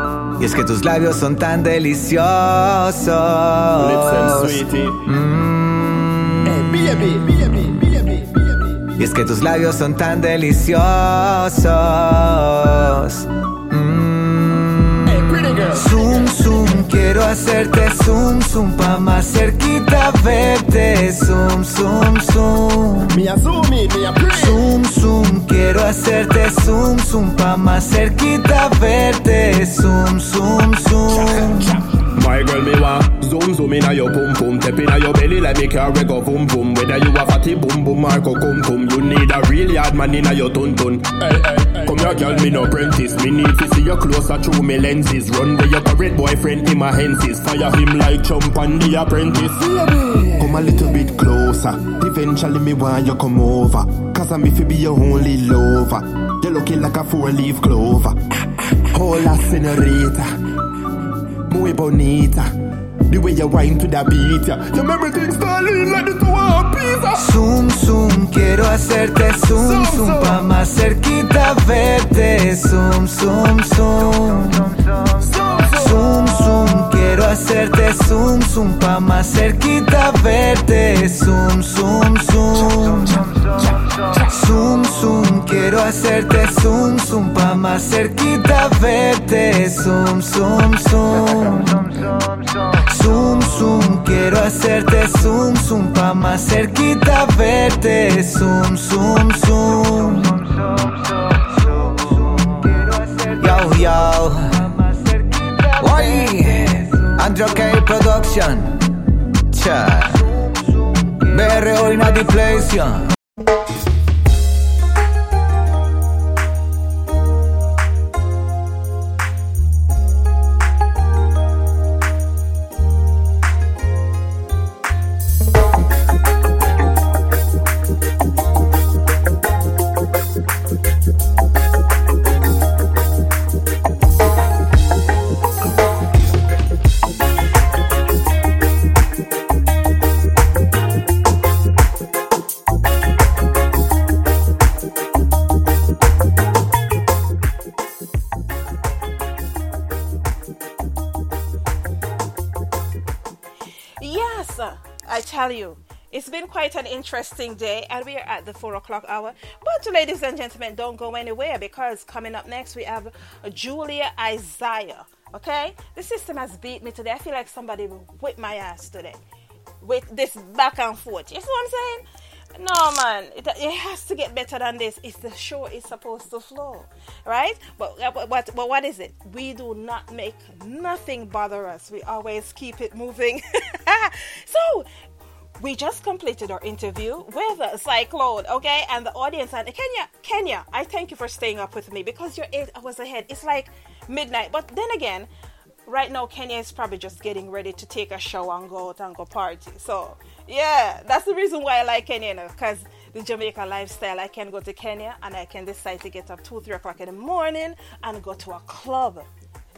Y es que tus labios son tan deliciosos. Mm. Y es que tus labios son tan deliciosos. Zoom, zoom, quiero hacerte zoom, zoom pa' más cerquita verte. Zoom, zoom, zoom. Zoom, zoom, quiero hacerte zoom, zoom pa' más cerquita verte. Zoom, zoom, zoom. My girl, me want zoom zoom inna your pum pum, step inna your belly like me carry go boom boom. Whether you a fatty boom boom or go cum cum, you need a real hard man inna your tun tun. Hey, hey, come here, girl, me no apprentice. Me need to see you closer through me lenses. Run with your current boyfriend in my henses. Fire him like chump on the apprentice. Come a little bit closer. Eventually, me want you come over. Cause I'm if you be your only lover. You're looking like a four leaf clover. Hola, senorita. Muy bonita. The way you wine to the beat, yeah. You make me think Stalin like the two of pizza. Zoom, zoom, quiero hacerte zoom, zoom, pa' más cerquita verte. Zoom, zoom, zoom. Zoom, zoom, quiero hacerte zoom, zoom, pa' más cerquita verte. Zoom, zoom, zoom. Zoom, zoom, quiero hacerte zoom, zoom, pa' más cerquita verte. Zoom, zoom, zoom. Zoom, zoom, quiero hacerte zoom, zoom, pa' más cerquita verte. Zoom, zoom, zoom. Yo, yo. Oye, Andrew K Production. Cha. BR hoy na you, it's been quite an interesting day, and we are at the four o'clock hour. But, ladies and gentlemen, don't go anywhere because coming up next we have Julia Isaiah. Okay, the system has beat me today. I feel like somebody whipped my ass today with this back and forth. You see what I'm saying? No, man, it, it has to get better than this. It's the show is supposed to flow, right? But, uh, but, but, but what is it? We do not make nothing bother us. We always keep it moving. so, we just completed our interview with Xyclone, okay? And the audience and Kenya, Kenya, I thank you for staying up with me because you're eight hours ahead. It's like midnight. But then again, right now Kenya is probably just getting ready to take a shower and go out and go party. So yeah, that's the reason why I like Kenya because the Jamaica lifestyle. I can go to Kenya and I can decide to get up two, three o'clock in the morning and go to a club.